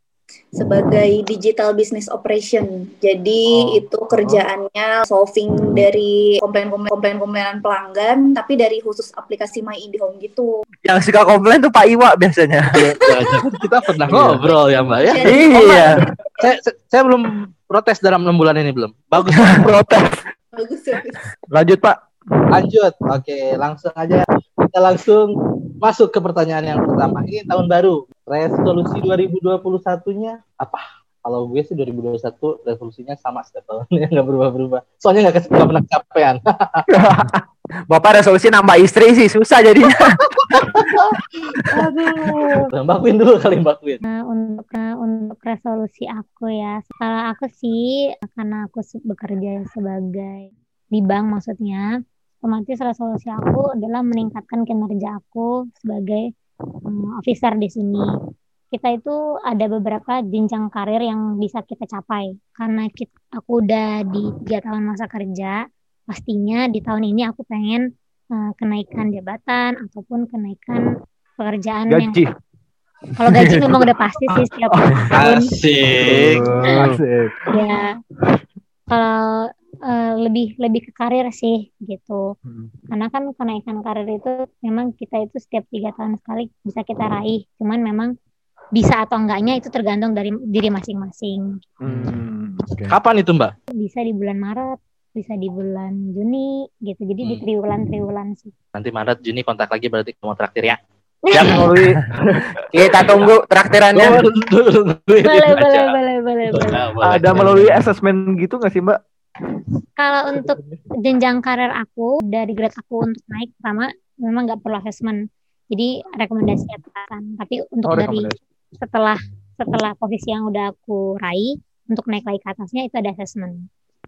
sebagai digital business operation. Jadi Oh. itu kerjaannya solving dari komplain-komplain pelanggan, tapi dari khusus aplikasi My IndiHome gitu. Yang suka komplain tuh Pak Iwa biasanya. Jangan-jangan kita pernah ngobrol ya Mbak ya. Jadi, iya. Saya, saya, saya belum protes dalam enam bulan ini belum. Bagus. protes. bagus bagus. Lanjut, Pak. Lanjut. Oke, langsung aja kita langsung masuk ke pertanyaan yang pertama. Ini tahun baru. Resolusi 2021-nya apa? Kalau gue sih 2021 resolusinya sama setiap tahunnya nggak berubah-berubah. Soalnya nggak nggak pernah kecapean. Bapak resolusi nambah istri sih susah jadinya. Aduh. Mbak Queen dulu kali Mbak Queen. Nah, untuk nah, untuk resolusi aku ya, kalau aku sih karena aku bekerja sebagai di bank maksudnya, otomatis resolusi aku adalah meningkatkan kinerja aku sebagai um, officer di sini. Kita itu ada beberapa jenjang karir yang bisa kita capai karena kita, aku udah di tiga tahun masa kerja. Pastinya di tahun ini aku pengen uh, kenaikan jabatan ataupun kenaikan pekerjaan yang Gaji. kalau gaji memang udah pasti sih setiap tahun Asik. Asik. ya. Kalau eh, lebih lebih ke karir sih gitu. Hmm. Karena kan kenaikan karir itu memang kita itu setiap tiga tahun sekali bisa kita raih. Cuman memang bisa atau enggaknya itu tergantung dari diri masing-masing. Hmm, oke. Kapan itu Mbak? Bisa di bulan Maret, bisa di bulan Juni gitu. Jadi di Hmm. triwulan-triwulan sih. Nanti Maret Juni kontak lagi berarti mau traktir ya. Melalui kita tunggu traktirannya. Boleh, boleh, boleh, boleh, boleh. Ada melalui asesmen gitu nggak sih, Mbak? Kalau untuk jenjang karir aku dari grade aku untuk naik pertama memang nggak perlu assessment. Jadi rekomendasi atasan. Tapi untuk Oh, dari setelah setelah posisi yang udah aku raih untuk naik lagi ke atasnya itu ada assessment.